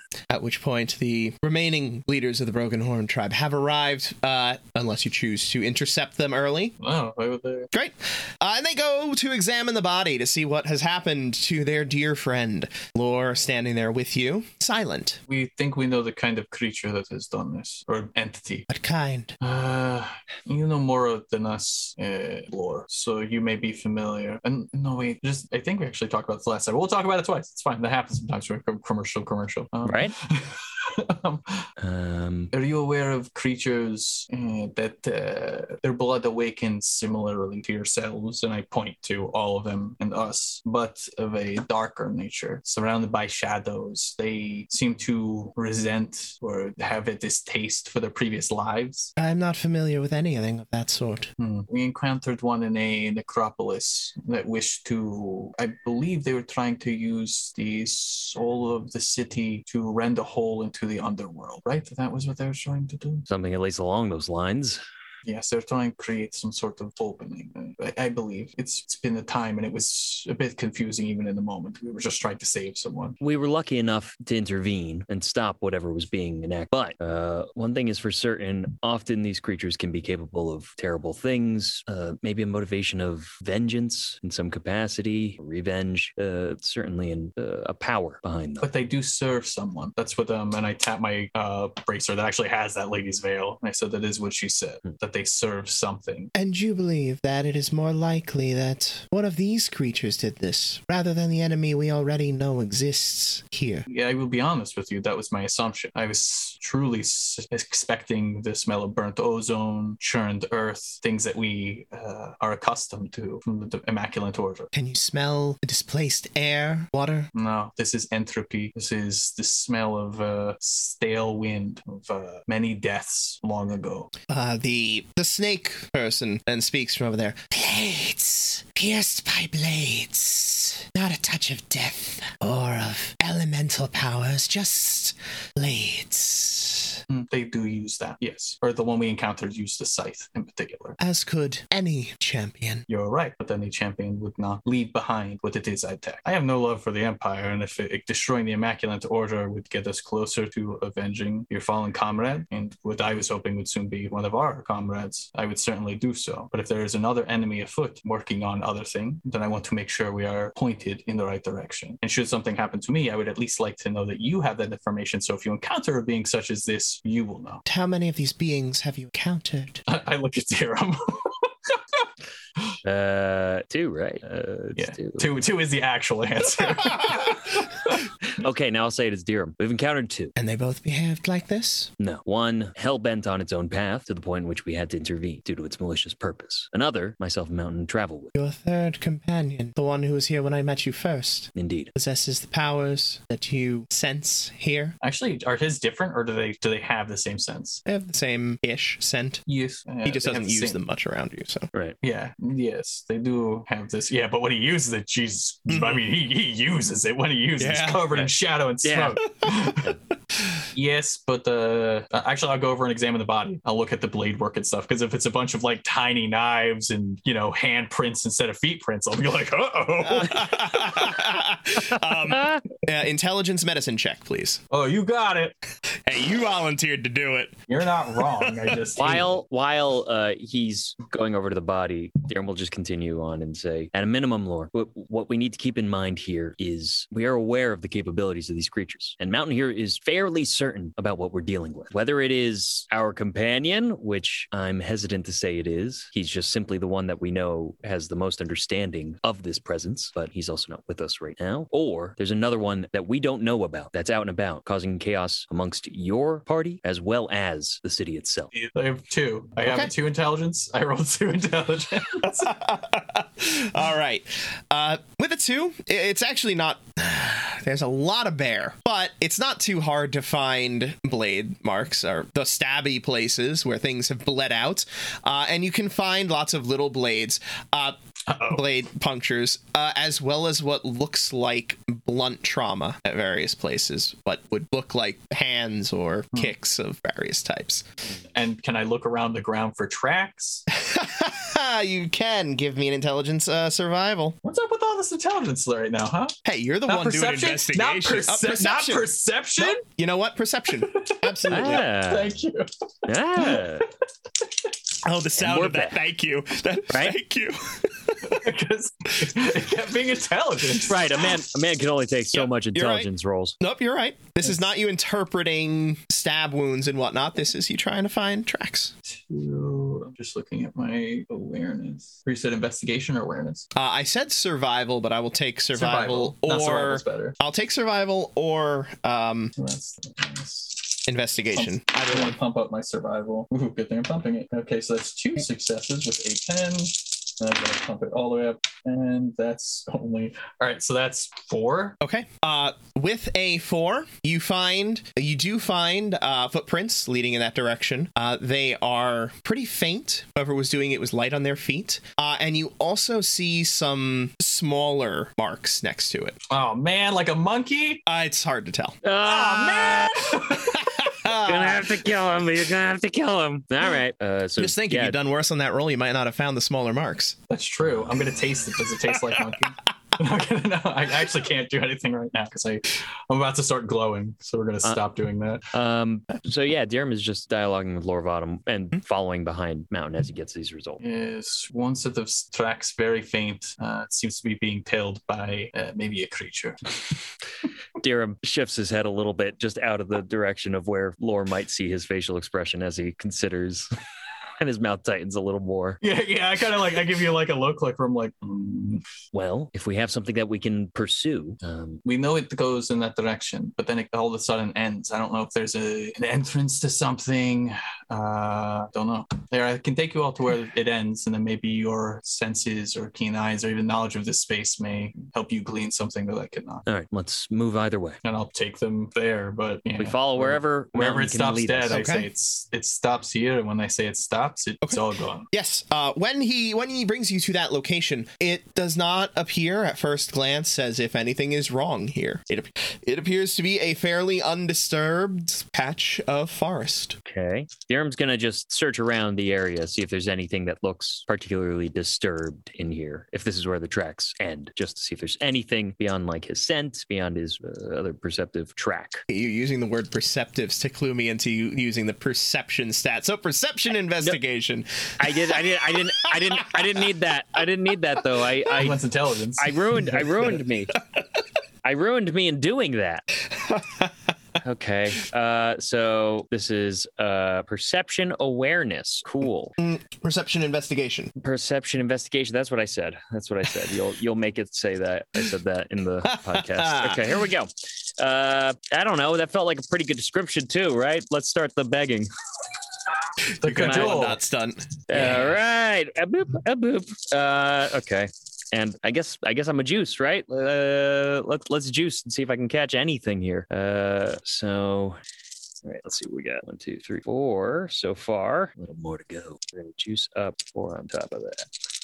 At which point, the remaining leaders of the Broken Horn tribe have arrived, uh, unless you choose to intercept them early. Oh, why would they? Great. Uh, and they go to examine the body to see what has happened to their dear friend. Lore standing there with you, silent. We think we know the kind of creature that has done this, or entity. What kind? Uh, you know more than us, uh, lore, so you may be familiar. And no, wait, just I think we actually talked about this last time. We'll talk about it twice. It's fine. That happens sometimes. We're com- commercial, commercial. Um, Right. um, Um, are you aware of creatures uh, that uh, their blood awakens similarly to yourselves? And I point to all of them and us, but of a darker nature, surrounded by shadows. They seem to resent or have a distaste for their previous lives. I'm not familiar with anything of that sort. Hmm. We encountered one in a necropolis that wished to, I believe they were trying to use the soul of the city to rend a hole into the underworld, right? That was what they were trying to do? something at least along those lines. Yes, they're trying to create some sort of opening. I, I believe it's it's been a time, and it was a bit confusing even in the moment. We were just trying to save someone. we were lucky enough to intervene and stop whatever was being enacted. But uh, one thing is for certain: often these creatures can be capable of terrible things. Uh, maybe a motivation of vengeance in some capacity, revenge, uh, certainly, and uh, a power behind them. But they do serve someone. That's what um. And I tap my uh bracer that actually has that lady's veil. And I said that is what she said. That they serve something. And you believe that it is more likely that one of these creatures did this, rather than the enemy we already know exists here. Yeah, I will be honest with you. That was my assumption. I was truly s- expecting the smell of burnt ozone, churned earth, things that we uh, are accustomed to from the, the Immaculate Order. Can you smell the displaced air, water? No, this is entropy. This is the smell of uh, stale wind of uh, many deaths long ago. Uh, the the snake person then speaks from over there. Blades pierced by blades, not a touch of death or of elemental powers, just blades. Hmm, They do use that, yes. Or the one we encountered used the scythe in particular. As could any champion. You're right, but then the champion would not leave behind what it is I attack. I have no love for the Empire, and if it, destroying the Immaculate Order would get us closer to avenging your fallen comrade, and what I was hoping would soon be one of our comrades, I would certainly do so. But if there is another enemy afoot working on other thing, then I want to make sure we are pointed in the right direction. And should something happen to me, I would at least like to know that you have that information. So if you encounter a being such as this, you will know. How many of these beings have you encountered? I, I look at Tiram. Uh, two, right? Uh, it's Yeah. Two, two is the actual answer. Okay, now I'll say it is Dirham. We've encountered two. and they both behaved like this? No. One, hell bent on its own path to the point in which we had to intervene due to its malicious purpose. Another, myself and Mountain travel with. Your third companion, the one who was here when I met you first, Indeed. possesses the powers that you sense here. Actually, are his different, or do they do they have the same sense? They have the same ish scent. Yes. Yeah, He just they have doesn't the use same- them much around you, so. Right. Yeah. Yes, they do have this. Yeah, but when he uses it, Jesus, I mean, he, he uses it when he uses it. Yeah. It's covered in shadow and Yeah. smoke. yes, but uh, actually, I'll go over and examine the body. I'll look at the blade work and stuff because if it's a bunch of like tiny knives and you know handprints instead of feet prints, I'll be like, oh, um, uh, intelligence medicine check, please. oh, you got it. Hey, you volunteered to do it. You're not wrong. I just While while uh, he's going over to the body, Darren will just continue on and say, at a minimum, lore, what, what we need to keep in mind here is we are aware of the capabilities of these creatures, and Mountain here is fairly certain about what we're dealing with. Whether it is our companion, which I'm hesitant to say it is, he's just simply the one that we know has the most understanding of this presence, but he's also not with us right now. Or there's another one that we don't know about that's out and about, causing chaos amongst your party as well as the city itself. I have two. I have Okay. a two intelligence. I rolled two intelligence. All right. Uh, with a two, i- it's actually not. There's a lot of bear, but it's not too hard to find blade marks or the stabby places where things have bled out. Uh, and you can find lots of little blades, uh, blade punctures, uh, as well as what looks like blunt trauma at various places, but would look like hands or kicks of various types. and can I look around the ground for tracks? you can give me an intelligence uh, survival. What's up with all this intelligence right now, huh? Hey, you're the Not one doing perception. Not, investigation. perce- Uh, not perception. perception. Nope. You know what? Perception. Absolutely. Ah, Thank you. ah. Oh, the we're back. Thank you. That- Right? Thank you. because it kept being intelligent. right. A man, a man can only take so much you're right. intelligence rolls. Nope, you're right. This is not you interpreting stab wounds and whatnot. This is you trying to find tracks. Two- I'm just looking at my awareness. You said investigation or awareness? Uh, I said survival, but I will take survival, or Not survival's better. I'll take survival or um, So that's nice. investigation. I really want to pump up my survival. Ooh, good thing I'm pumping it. Okay, so that's two successes with a 10. And I'm going to pump it all the way up. And that's only. All right, so that's four. Okay. Uh, with a four, you find you do find uh, footprints leading in that direction. Uh, they are pretty faint. Whoever was doing it was light on their feet, uh, and you also see some smaller marks next to it. Oh, man, like a monkey? Oh, Uh, it's hard to tell. Ah, man! gonna have to kill him. You're gonna have to kill him. All right. Uh, so Ah, Just think, if yeah, you'd done worse on that roll, you might not have found the smaller marks. That's true. I'm gonna taste it. Does it taste like monkey? I'm not gonna know. I actually can't do anything right now because I I'm about to start glowing. So we're gonna stop doing that. Um, so yeah, Dirham is just dialoguing with Lorvatum Hmm? and following behind Mountain as he gets these results. Yes, one set of tracks very faint. Uh, it seems to be being tailed by uh, maybe a creature. Dirham shifts his head a little bit, just out of the direction of where Lore might see his facial expression as he considers, and his mouth tightens a little more. Yeah, yeah. I kind of like I give you like a look like where I'm like, mm. Well, if we have something that we can pursue, um, we know it goes in that direction, but then it all of a sudden ends. I don't know if there's a an entrance to something. Uh, don't know. There, I can take you all to where it ends, and then maybe your senses or keen eyes or even knowledge of this space may help you glean something that I could not. all right, let's move either way. And I'll take them there, but you We know, follow wherever Wherever Mountain it can stops lead dead, us. I Okay. say it's it stops here, and when I say it stops, it, it's all gone. Yes. Uh, when he when he brings you to that location, it does not appear at first glance as if anything is wrong here. It ap- it appears to be a fairly undisturbed patch of forest. Okay. Dirham's going to just search around the area, see if there's anything that looks particularly disturbed in here, if this is where the tracks end, just to see if there's anything beyond like his scent, beyond his uh, other perceptive track. You're using the word perceptives to clue me into you using the perception stat. So perception investigation. I did I did I didn't I didn't I didn't need that. I didn't need that though. I He I, wants intelligence. I ruined I ruined me. I ruined me in doing that. Okay. Uh, so this is uh, perception awareness. Cool. Perception investigation. Perception investigation. That's what I said. That's what I said. You'll you'll make it say that I said that in the podcast. Okay. Here we go. Uh, I don't know. That felt like a pretty good description too, right? Let's start the begging. The can That cajole. one not stunt. All right. A boop. A boop. Uh, okay. And I guess I guess I'm a juice, right? Uh, let's let's juice and see if I can catch anything here. Uh, so. All right, let's see what we got. One, two, three, four so far. A little more to go. We're gonna juice up four on top of that.